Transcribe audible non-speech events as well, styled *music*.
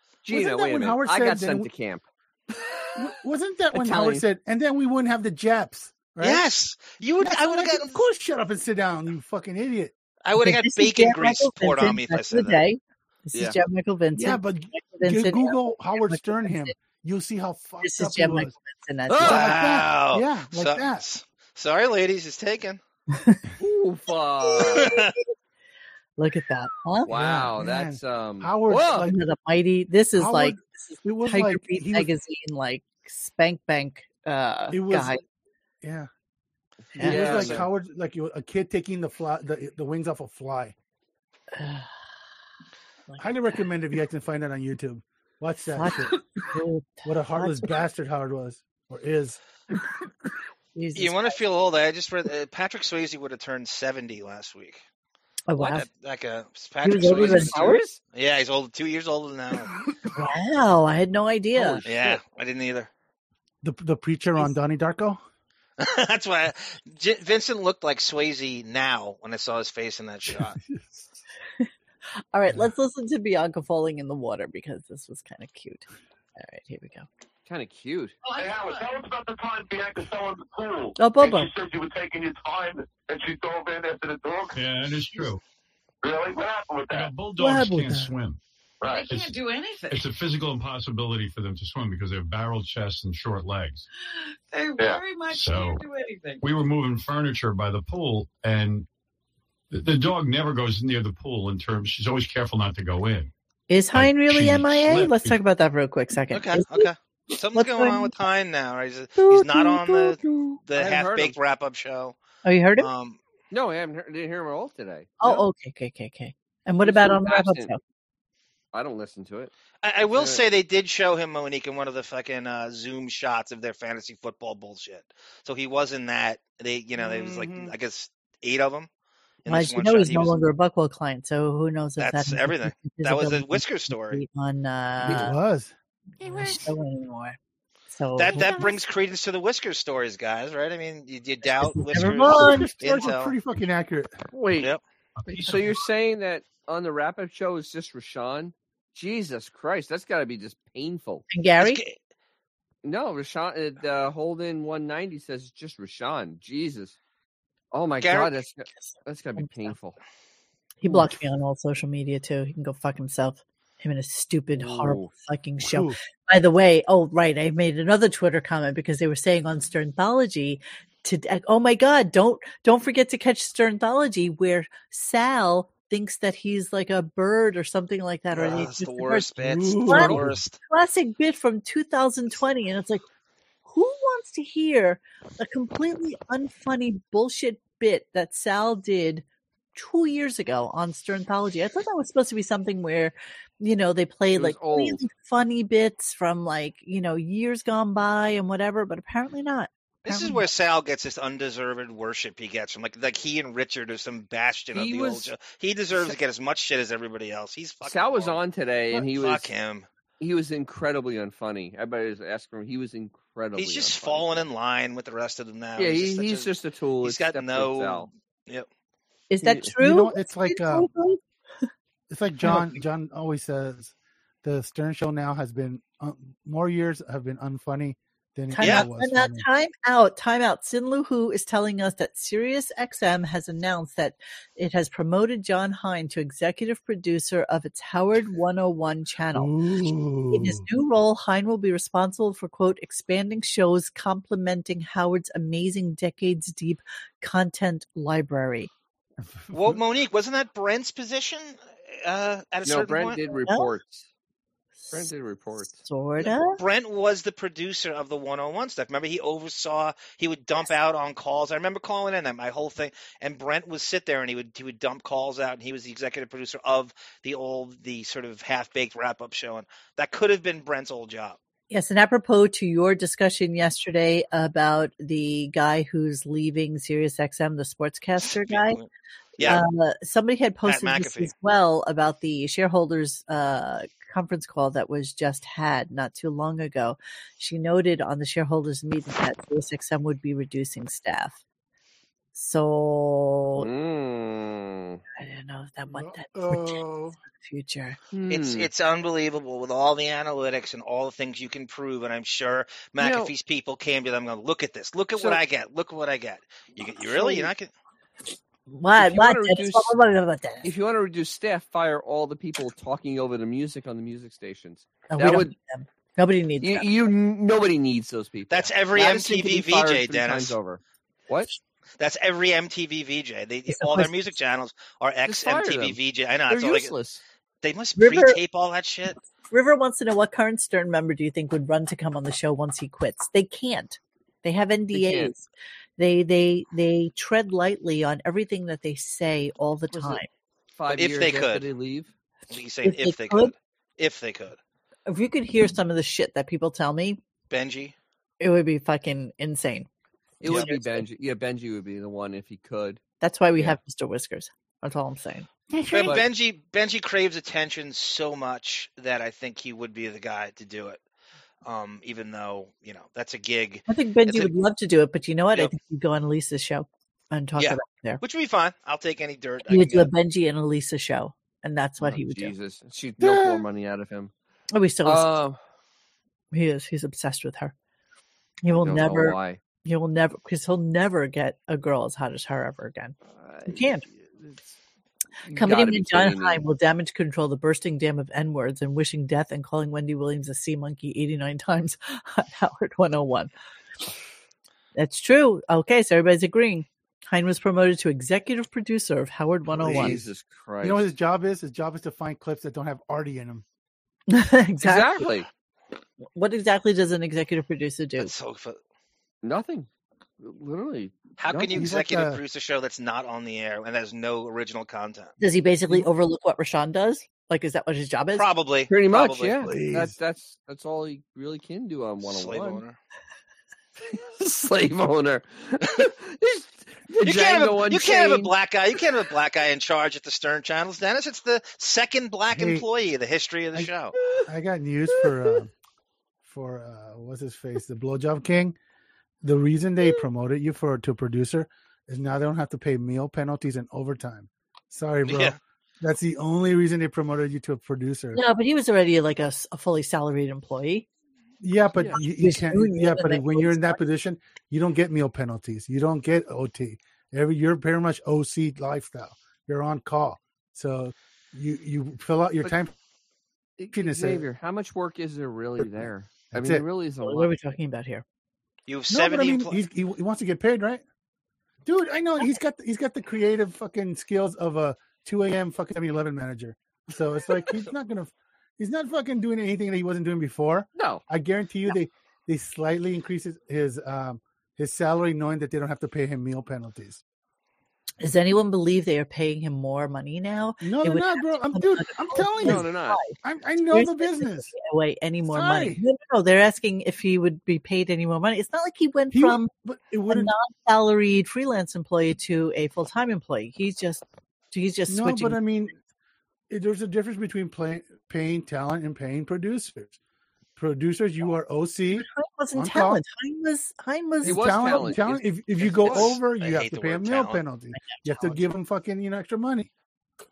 gina that wait a when minute Howard i said got that sent we- to *laughs* camp w- Wasn't that when Italian. Howard said, and then we wouldn't have the Japs, right? Yes, you would. That's I what would have said, gotten. Of course, shut up and sit down, you fucking idiot. I would have got This is bacon Jan grease Michael poured Vincent on me if I back in said the that. day. This Yeah. is Jan Michael Vincent. Yeah, but Jan Michael G- Vincent, *laughs* Google Jan Howard Michael Stern him. Vincent. You'll see how fucked This up is he Jan was. Michael Vincent. That's Ah! why. *laughs* Wow. Yeah, like Oh, So- that. s- Sorry, ladies, it's taken. *laughs* Oofa. Look at that, huh? wow man. that's um Howard's whoa. like- Under the mighty. This is Howard- like this is It was Tiger like Beat he was, magazine, like Spank Bank. Uh, It was- guy. *sighs* yeah. Yeah, It Yeah, was like so- Howard, like you- a kid taking the fly, the, the wings off a fly. Highly recommend if you guys can find that on YouTube. Watch that. Watch shit. What a heartless bastard Howard was or is. You want to feel old? I just read uh, Patrick Swayze would have turned seventy last week. Oh, wow. Like a, like a Patrick older Swayze. than was- Howard? Yeah, he's old. Two years older *laughs* than Howard. wow! I had no idea. Holy yeah, I didn't either. *laughs* The the preacher on Donnie Darko. That's why I, J- Vincent looked like Swayze now when I saw his face *laughs* in that shot. All right, let's listen to Bianca falling in the water because this was kind of cute. All right, here we go. kind of cute Hey, Howard, tell us about the time Bianca fell in the pool. Oh, Bobo. And she said you were taking your time, and she dove in after the dog. Yeah, that is true. Really? What happened with You know, that? What bulldogs happened with can't that? swim. Right. It's- do anything. It's a physical impossibility for them to swim because they have barrel chests and short legs. They very much So- do anything. we were moving furniture by the pool and the, the dog never goes near the pool in terms she's always careful not to go in Is Hein really she MIA? slept. Let's talk about that real quick. Second. Okay, Is he- okay. Something's What's going going on on? with Tyne now. Right? He's, he's not on the the I haven't half heard baked him. wrap up show. Oh, you heard him? Um, no i haven't heard, didn't hear him at all today No. oh, okay, okay, okay, okay. And what He's about been on the wrap up absent. show? i don't listen to it I, I will Uh, say they did show him Monique in one of the fucking uh, Zoom shots of their fantasy football bullshit. So he was in that. They, you know, there was like Mhm. I guess eight of them. In Well, this as you one know, shot, he's he no was- longer a Buckwell client, so who knows if That's that has everything. anything to do That with was his the Whisker story. ability on it uh, was. on the show anymore. So That that brings credence to the Whiskers stories, guys. Right? I mean, you, you doubt never Whiskers. wrong. Your stories were Intel. pretty fucking accurate. wait Yep. So you're saying that on the wrap up show is just Rashawn? Jesus Christ, that's got to be just painful. and Gary. It's- No, Rashawn, uh, the Holden 190 says it's just Rashawn. Jesus. Oh my Gary- God, that's that's got to be painful. He blocked me on all social media too. He can go fuck himself. Him and his stupid, horrible fucking show. Ooh. By the way, oh right, I made another Twitter comment because they were saying on Sternthology to oh my god, don't don't forget to catch Sternthology where Sal thinks that he's like a bird or something like that, or Ah, he's it's just the a bird. worst, bitch. It's the Ooh. worst. classic bit from 2020, and it's like who wants to hear a completely unfunny bullshit bit that Sal did two years ago on Sternthology? I thought that was supposed to be something where, you know, they played It was like really old. funny bits from like, you know, years gone by and whatever, but apparently not. This is where Sal gets this undeserved worship he gets from like like he and Richard are some bastion He of the was- old. Joe. He deserves to get as much shit as everybody else. He's fucking. Sal was on today, and he was Fuck him. He was incredibly unfunny. Everybody was asking him. He was incredibly. He's just falling in line with the rest of them now. unfunny. yeah, He's he- just such a- he's just a tool. he's It's got no. definitely Sal. Yep. Is that You- true? You know, it's like uh, it's like *laughs* John. think- John always says the Stern Show now has been uh, more years have been unfunny than it Time ever out, was. time out, funny. time out, time out. Sin Lu Hu is telling us that SiriusXM has announced that it has promoted John Hine to executive producer of its Howard 101 channel. In his new role, Hine will be responsible for, quote, expanding shows complementing Howard's amazing decades deep content library. *laughs* Well, Monique, wasn't that Brent's position? Uh, at a No, certain Brent point? did reports. Brent did reports. Sort Brent was the producer of the 101 stuff. Remember, he oversaw. He would dump out on calls. I remember calling in that my whole thing. And Brent would sit there and he would he would dump calls out, and he was the executive producer of the old the sort of half baked wrap up show. And that could have been Brent's old job. Yes, and apropos to your discussion yesterday about the guy who's leaving SiriusXM, the sportscaster guy, Yeah. uh, somebody had posted this McAfee. as well about the shareholders uh, conference call that was just had not too long ago. She noted on the shareholders meeting that SiriusXM would be reducing staff. So Mm. I don't know if that what that uh, oh. future. It's Hmm. it's unbelievable with all the analytics and all the things you can prove, and I'm sure You know- McAfee's people came to them going, "Look at this! Look at So- what I get! Look at what I get! You, get- you really? So- You're not gonna? What? If What? you wanna Dennis? reduce- What- what about that? If you want to reduce staff, fire all the people talking over the music on the music stations. No, we that don't would need them. Nobody needs you, them. you. Nobody needs those people. That's every Madison can MTV be fired VJ, three times Dennis. over. What? That's every MTV VJ. They It's all their supposed- music channels are ex Just fire MTV them. VJ. I know. They're it's all like- useless. they must River- pre-tape all that shit. River wants to know what current Stern member do you think would run to come on the show once he quits? They can't. They have can't. NDAs. They they they tread lightly on everything that they say all the Was it- time. Five If years they after could. they leave. You say if, they they could- could. if they could, If you could hear some of the shit that people tell me, Benji. it would be fucking insane. It would be Benji. Yeah, Benji would be the one if he could. That's why we Yeah. have Mr. Whiskers. That's all I'm saying. *laughs* But But- Benji Benji craves attention so much that I think he would be the guy to do it. Um, even though you know that's a gig, I think Benji It's a- would love to do it, but you know what? I Yeah. think you'd go on Elisa's show and talk Yeah. about it there. which would be fine. I'll take any dirt. I He can would do a get. Benji and Elisa show, and that's what Oh, he would do. Jesus, she'd milk more money out of him. Oh, we still Um, he is. He's obsessed with her. He will don't know never why. He will never, because he'll never get a girl as hot as her ever again. You can't. It's- you Company gotta be man John kidding me. Hine will damage control the bursting dam of N words and wishing death and calling Wendy Williams a sea monkey 89 times *laughs* on Howard 101. That's true. Okay, so everybody's agreeing. Hine was promoted to executive producer of Howard 101. *laughs* Jesus Christ. You know what his job is? His job is to find clips that don't have Artie in them. exactly. exactly. What exactly does an executive producer do? That's so fu- Nothing. Literally. How can Nothing. you He's like executive a- produce a show that's not on the air and has no original content? Does he basically overlook what Rashawn does? Like, is that what his job is? Probably. Pretty much, probably. yeah. Please. That's that's that's all he really can do on one Slave on owner. one. *laughs* *laughs* Slave owner. It's the You can't, have Django a, you can't have *laughs* a Unchained. black guy. You can't have a black guy in charge at the Stern Channels, Dennis. It's the second black Hey. employee in the history of the I- show. I got *laughs* news for uh, for uh, what's his face, the blowjob king. The *laughs* reason they promoted you for to producer is now they don't have to pay meal penalties and overtime. Sorry, bro. Yeah. That's the only reason they promoted you to a producer. No, but he was already like a, s- a fully salaried employee. Yeah, but Yeah. you, you Yes, can't. you need Yeah, them but that when you're in that overtime. position, you don't get meal penalties. You don't get OT. Every you're very much OC lifestyle. You're on call, so you you fill out your But- time. Goodness sake. Xavier, how much work is there really there? I That's mean, it. it really is a What are lot. we talking about here? You have No, but I seventy. mean, emplo- he's, he, he wants to get paid, right? Dude, I know he's got he's got the creative fucking skills of a 2 a.m. fucking 7-Eleven manager. So *laughs* it's like he's not gonna he's not fucking doing anything that he wasn't doing before. No, I guarantee you they they slightly increase his his, um, his salary, knowing that they don't have to pay him meal penalties. Does anyone believe they are paying him more money now? No, they're not, bro. I'm *laughs* dude. I'm telling you, No, they're not. I'm, I know the business. away any more money. Sorry. No, no, no, they're asking if he would be paid any more money. It's not like he went He from But it a wouldn't. non-salaried freelance employee to a full-time employee. He's just he's just No, switching. but I mean, it- there's a difference between play, paying talent and paying producers. Producers, you are OC. Heim wasn't on call. talent. Heim was Heim was, He was talent, talent. talent. It's- If, if you it's- go it's- over, I you have hate to the pay a word meal talent. penalty. You have to give them fucking you know extra money.